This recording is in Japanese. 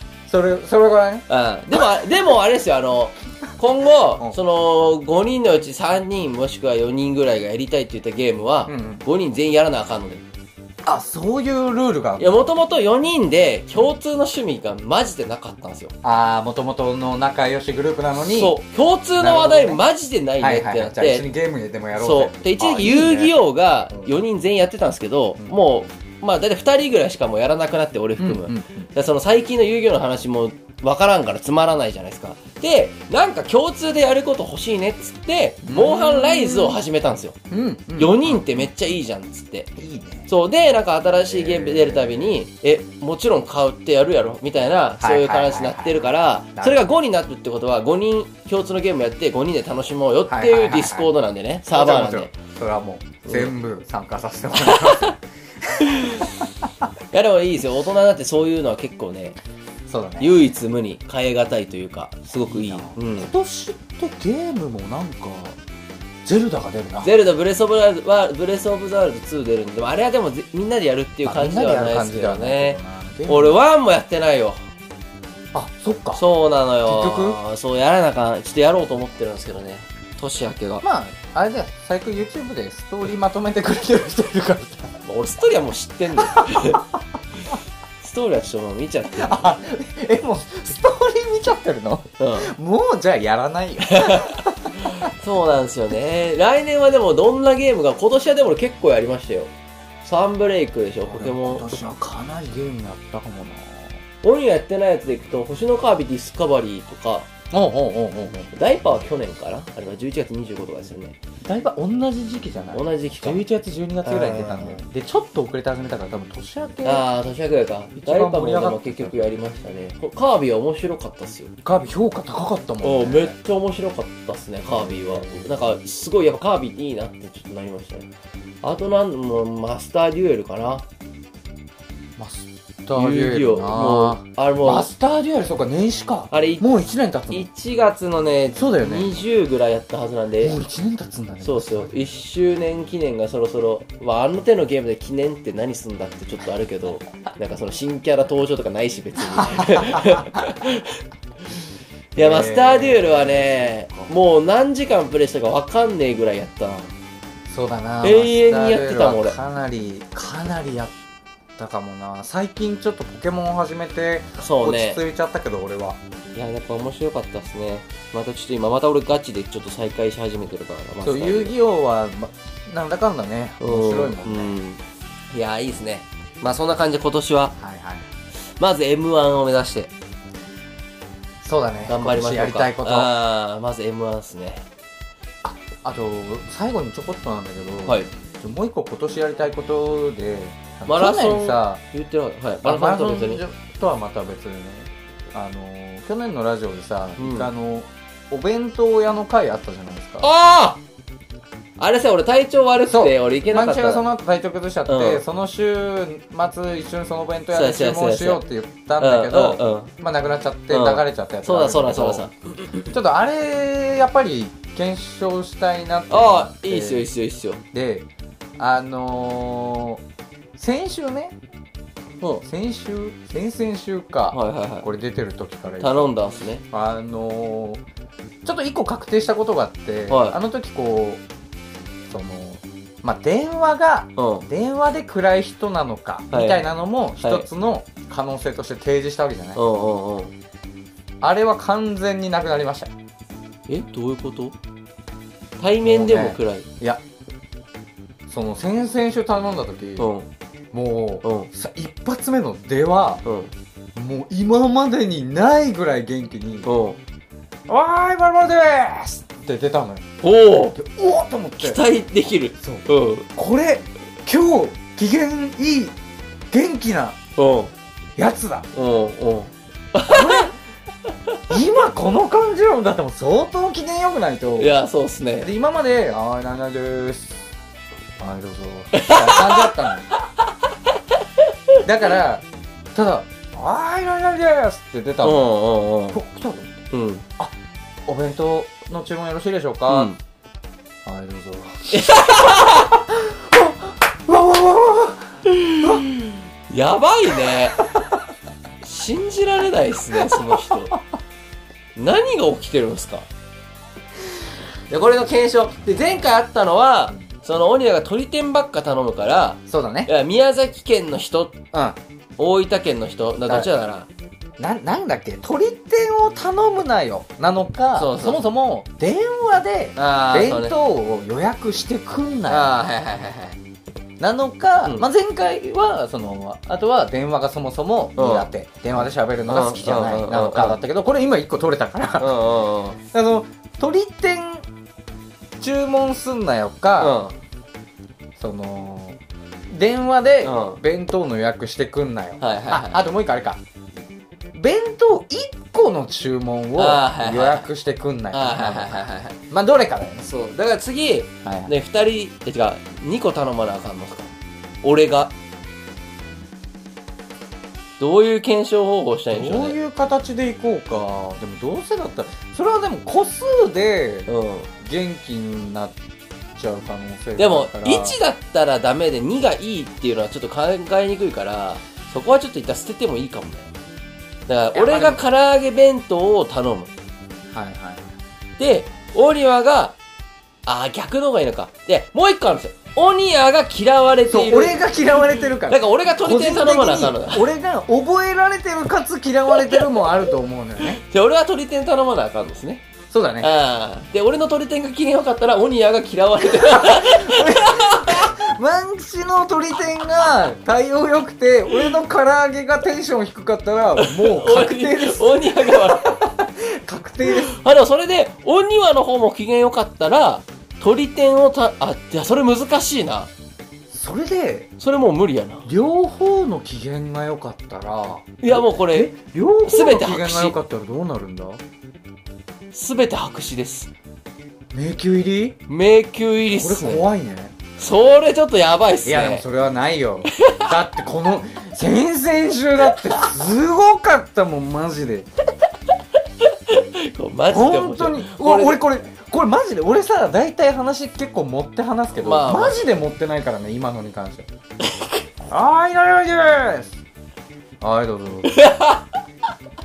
それ、それぐらいね。うんでもあ、でもあれですよ、あの、今後、うんその、5人のうち3人もしくは4人ぐらいがやりたいって言ったゲームは、うんうん5人全員やらなあかんので。あ、そういうルールがあいる。や、もともと4人で共通の趣味がマジでなかったんですよ。あー、もともとの仲良しグループなのに。そう。共通の話題マジでないはねいっはていなはっい。じゃあ一緒てに、ゲームにでもやろうそぜう。で、一時期あいいね遊戯王が4人全員やってたんですけど、うんもう、まあ、だいたい2人ぐらいしかもうやらなくなって、俺含む。うんうんでその最近の遊戯王の話もわからんからつまらないじゃないですか。で、なんか共通でやること欲しいねっつって、うんモンハンライズを始めたんですよ。うんうんうん4人ってめっちゃいいじゃんっつって。いいねそうで、なんか新しいゲーム出るたびに、え、もちろん買うってやるやろみたいな、そういう話になってるからいは、いそれが5になるってことは、5人共通のゲームやって5人で楽しもうよってはいはいはいいはういディスコードなんでね、サーバーなんで。もちいろもちろそれはもう全部参加させてもらい ますやでもいいですよ、大人だってそういうのは結構ね、そうだね唯一無二、変え難いというか、すごくいい。うん今年ってゲームもなんかゼルダが出るなゼルダブレスオブワールドはブレスオブザワールド2出るんででもあれはでもぜみんなでやるっていう感じではないですけどね俺俺1もやってないよあそっかそうなのよ結そうやらなあかんちょっとやろうと思ってるんですけどね年明けが、まああれだよ最近 YouTube でストーリーまとめてくれてる人いるからさ俺ストーリーはもう知ってんだよ ストーリーはちょっともう見ちゃってるあ えもうストーリー見ちゃってるのうん もうじゃあやらないよそうなんですよね来年はでもどんなゲームが今年はでも俺結構やりましたよサンブレイクでしょポケモン私はかなりゲームやったかもな俺やってないやつでいくと星のカービィディスカバリーとかおうおうおうおうおうダイパーは去年かなあれは11月25とかですよね。だいぶ同じ時期じゃない同じ期間。 11月12月ぐらいに出たんだよでちょっと遅れて始めたから多分年明けああ、年明けぐらいか。ダイパーもで一番盛り上がもって結た局やりましたね。こカービィは面白かったっすよ。カービィ評価高かったもおん、めね、っちゃ面白かったっすね、カービィは。なんか、すごいやっぱカービィっていいなってちょっとなりましたね。あとなんもうマスターデュエルかな。マスターデュエル遊戯王なもう、あれもマう、スターデュエルそうか年始かあれいもう1年経つの1月のね、そうだよね20ぐらいやったはずなんでもう。1年経つんだねそうそう1周年記念がそろそろ、まあ、あの手のゲームで記念って何すんだってちょっとあるけど なんかその新キャラ登場とかないし 別にいやマスターデュエルはねもう何時間プレイしたか分かんねえぐらいやったなそうだな永遠にやってたもんマスターデュエルはかなりかなりやったかもな最近ちょっとポケモン始めてそう落ねち着いちゃったけど俺はいややっぱ面白かったっすねまたちょっと今また俺ガチでちょっと再開し始めてるからなマスタそーうデュエ遊ル戯王は、ま、なんだかんだね面白いもんね、ねいやいいっすねまあそんな感じで今年ははいはいまず m 1を目指してそうだね頑張りましょうか。今年やりたいことあーまず M1 ですね。あと最後にちょこっとなんだけど、はい。もう一個今年やりたいことでマラソン去年さ言ってなかった。はい。あマラソンとマ別に。ラソンとはまた別にねあの去年のラジオでさ、うん一回あのお弁当屋の会あったじゃないですかあああれさ、俺体調悪くそうて、俺行けなか毎っ日がそた。の後体調崩しちゃって、うんその週末一緒にそのお弁当屋そうで注やそう文やしそうやようって言ったんだけど、うんうんうんまあなくなっちゃってうん流れちゃったやつそうがあだるんけそどうだそうだそうだ。ちょっとあれやっぱり検証したいなって思あっあ、ていいっすよ、いいっすよ、いいっすよ。であのー、先週ねうん。は先週先々週か、いはいはこれ出てる時からい。頼んだんすね。あのー、ちょっと一個確定したことがあって、はいあの時こうそのまあ電話がうん。電話で暗い人なのかみはいたいなのも一つの可能性として提示したわけじゃない、うんうんうん。あれは完全になくなりましたいえ、どういうこと対面でも暗い。やその先々週頼んだ時、うん。もう、うんさ一発目の「で」はうん。もう今までにないぐらい元気にうん。お「わーいまるまるでーす!」って出たのよおでおおと思っ期て待できる。そううん。うん。これ今日機嫌いい元気なやつだうん。うん。今この感じよだってもう相当機嫌良くないといや、そうっすね。で今まで「あーいなんなんでーす」「はいどうぞ」みたいな感じだったのよだからただ「あーいらいらいらいら」って出たうの、んうんふ来たのうん。うん。お弁当の注文よろしいでしょうか、あはいどうぞうわうわうわうわやばいね。信じられないっすね、その人。何が起きてるんですかで、これの検証。で、前回あったのは、その、オニラが鳥天ばっか頼むから、そうだねいや宮崎県の人、うん大分県の人、だどっちだかななんだっけ鳥天を頼むなよなのかそそうそうもそも電話でら。ーそう弁ね当を予約してくんなあー、はいはいはいはい。いなのか、うんまあ、前回はそのあとは電話がそもそも苦手、電話で喋るのが好きじゃなうんうんいなのかだったけどこれ今1個取れたからうんうんうん。 あの鳥天注文すんなよか、その電話でうん弁当の予約してくんなよ、はいはいはいああともう一個あれか弁当1個の注文をあーはいはい予約してくんなよあーはいはいはいはいはい。まあどれかだよね、そう。だから次、ね、二人、え、違う、二個頼まなあかんのっすか俺が。どういう検証方法したいんでしょどううね。いう形でいこうかでもどうせだったらそれはでも個数でう元気になっちゃう可能性ん。でがあもるか、ら1だったらダメで2がいいっていうのはちょっと考えにくいから、そこはちょっと一旦捨ててもいいかもね。だから、俺が唐揚げ弁当を頼む。はいはいで、オニアが、あー、逆の方がいいのか。で、もう一個あるんですよ。オニアが嫌われていそうる。俺が嫌われてるからなんか俺が鳥個人天的頼まなあかんのだに。俺が覚えられてるかつ嫌われてるもあると思うのよ ねで、俺は鳥天頼まなあかんですね。そうだねああ。で、俺の鳥天が機嫌よかったら、オニアが嫌われてる。万吉の鳥天が対応良くて俺の唐揚げがテンション低かったらもう 確定で すオニアが笑う。確定ですあ、でもそれで、オニアの方も機嫌よかったら、鳥天をた、あ、いや、それ難しいな。それでそれもう無理やな。両方の機嫌が良かったらいや、もうこれえ、両方の機全て白嫌紙が良かったらどうなるんだすべて白紙です。迷宮入り迷宮入りっこれすね。怖いねそれちょっとやばいっすね。いやでもそれはないよだってこの先々週だってすごかったもんマジでこう マジで面本白当いにこれ俺俺これこれマジで俺さ大体話結構持って話すけど、まあまあマジで持ってないからね今のに関してはーい大丈夫ですはいどうぞどうぞ